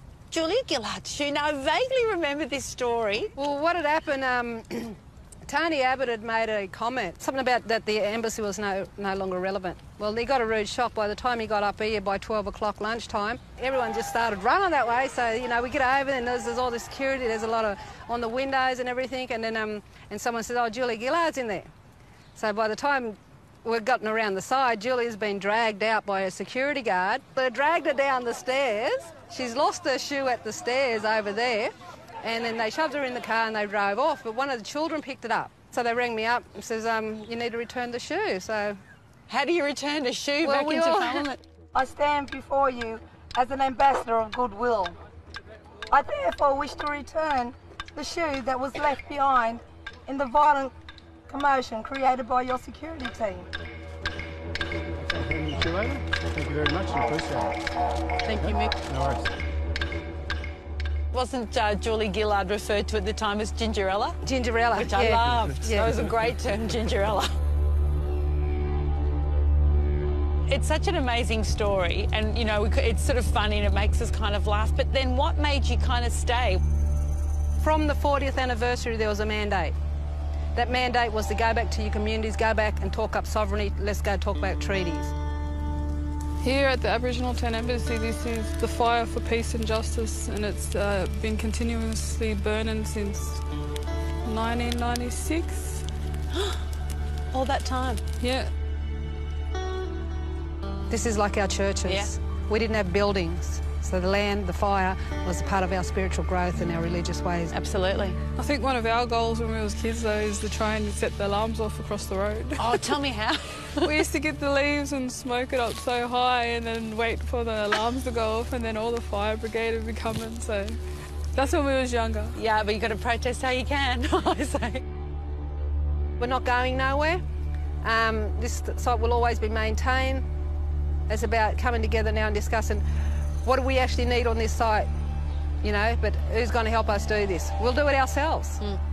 Julia Gillard shoe. Now, I vaguely remember this story. Well, what had happened? Um, Tony Abbott had made a comment, something about that the embassy was no, no longer relevant. Well, he got a rude shock by the time he got up here by 12 o'clock lunchtime. Everyone just started running that way. So, you know, we get over and there's, there's all the security, there's a lot of on the windows and everything. And then um, and someone says, oh, Julie Gillard's in there. So by the time we've gotten around the side, Julie's been dragged out by a security guard. They dragged her down the stairs. She's lost her shoe at the stairs over there. And then they shoved her in the car and they drove off. But one of the children picked it up. So they rang me up and says, um, you need to return the shoe. So How do you return a shoe Well, back we into all- Parliament? I stand before you as an ambassador of goodwill. I therefore wish to return the shoe that was left behind in the violent commotion created by your security team. See you later. Thank you very much. I appreciate it. Thank you, Mick. No worries. Wasn't uh, Julie Gillard referred to at the time as Gingerella? Gingerella. Which I yeah. loved. Yeah. That was a great term, Gingerella. It's such an amazing story, and you know, it's sort of funny and it makes us kind of laugh. But then, what made you kind of stay? From the 40th anniversary, there was a mandate. That mandate was to go back to your communities, go back and talk up sovereignty, let's go talk about treaties. Here at the Aboriginal Tent Embassy, this is the fire for peace and justice, and it's uh, been continuously burning since 1996. All that time. Yeah, This is like our churches. Yeah. We didn't have buildings, so the land, the fire was a part of our spiritual growth and our religious ways. Absolutely. I think one of our goals when we was kids though is to try and set the alarms off across the road. Oh, tell me how. we used to get the leaves and smoke it up so high and then wait for the alarms to go off and then all the fire brigade would be coming, so that's when we was younger. yeah, but you got to protest how you can. I say. We're not going nowhere. Um, this site will always be maintained. It's about coming together now and discussing what do we actually need on this site, you know, but who's going to help us do this? We'll do it ourselves. Hmm.